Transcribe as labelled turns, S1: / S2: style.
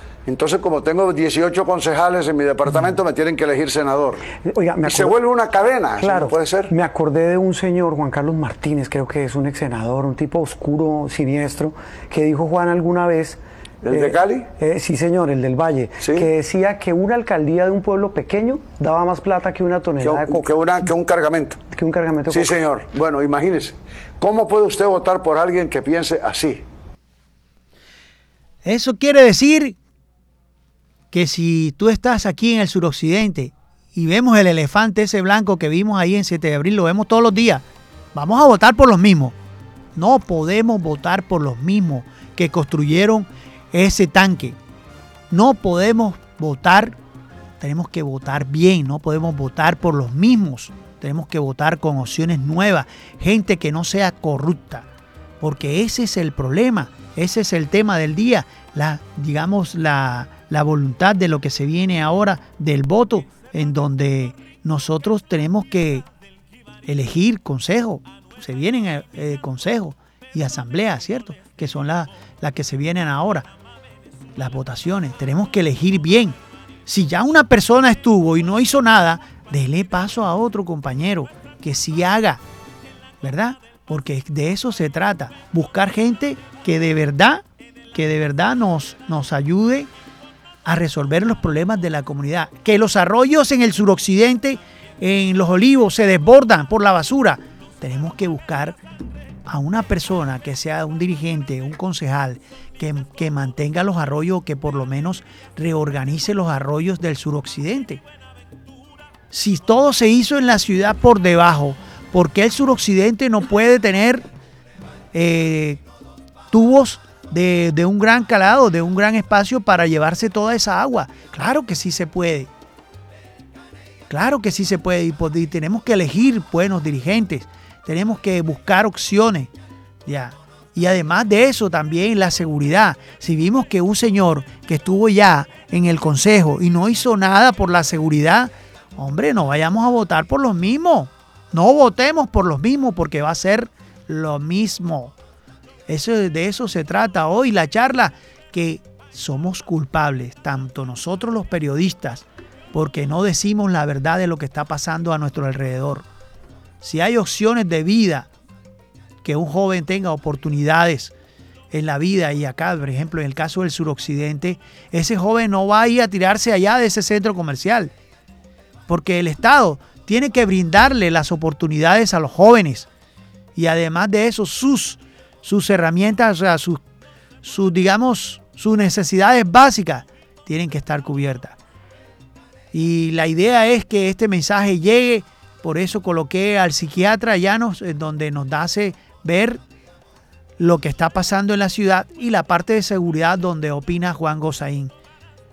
S1: Entonces, como tengo 18 concejales en mi departamento, me tienen que elegir senador.
S2: Oiga, me
S1: y se vuelve una cadena, ¿eso
S2: Claro,
S1: no puede ser?
S2: Me acordé de un señor, Juan Carlos Martínez, creo que es un ex senador, un tipo oscuro, siniestro, que dijo Juan alguna vez.
S1: ¿El de Cali?
S2: eh, sí, señor, el del Valle.
S1: Sí.
S2: Que decía que una alcaldía de un pueblo pequeño daba más plata que una
S1: Que,
S2: tonelada de coca.
S1: que una- que un cargamento.
S2: Que un cargamento de
S1: Sí,
S2: coca.
S1: señor. Bueno, imagínese. ¿Cómo puede usted votar por alguien que piense así?
S3: Eso quiere decir que si tú estás aquí en el suroccidente y vemos el elefante ese blanco que vimos ahí en 7 de abril, lo vemos todos los días, vamos a votar por los mismos. No podemos votar por los mismos que construyeron ese tanque. No podemos votar, tenemos que votar bien, no podemos votar por los mismos. Tenemos que votar con opciones nuevas, gente que no sea corrupta, porque ese es el problema, ese es el tema del día, la, digamos, la, la voluntad de lo que se viene ahora del voto, en donde nosotros tenemos que elegir consejo, se vienen eh, eh, consejos y asambleas, ¿cierto? Que son las que se vienen ahora, las votaciones, tenemos que elegir bien. Si ya una persona estuvo y no hizo nada, dele paso a otro compañero que sí haga, ¿verdad? Porque de eso se trata, buscar gente que de verdad, que de verdad nos, nos ayude a resolver los problemas de la comunidad. Que los arroyos en el suroccidente, en los olivos, se desbordan por la basura. Tenemos que buscar a una persona que sea un dirigente, un concejal, que, que mantenga los arroyos, que por lo menos reorganice los arroyos del suroccidente. Si todo se hizo en la ciudad por debajo, ¿por qué el suroccidente no puede tener eh, tubos de, de un gran calado, de un gran espacio para llevarse toda esa agua? Claro que sí se puede. Claro que sí se puede y, tenemos que elegir buenos dirigentes, tenemos que buscar opciones, ya. Y además de eso también la seguridad. Si vimos que un señor que estuvo ya en el consejo y no hizo nada por la seguridad, hombre, no vayamos a votar por los mismos. No votemos por los mismos porque va a ser lo mismo. De eso se trata hoy la charla, que somos culpables, tanto nosotros los periodistas, porque no decimos la verdad de lo que está pasando a nuestro alrededor. Si hay opciones de vida, que un joven tenga oportunidades en la vida y acá, por ejemplo, en el caso del suroccidente, ese joven no va a ir a tirarse allá de ese centro comercial, porque el Estado tiene que brindarle las oportunidades a los jóvenes y además de eso sus, sus herramientas, o sea, sus, sus, digamos, sus necesidades básicas tienen que estar cubiertas. Y la idea es que este mensaje llegue, por eso coloqué al psiquiatra Llanos, donde nos hace ver lo que está pasando en la ciudad y la parte de seguridad donde opina Juan Gozaín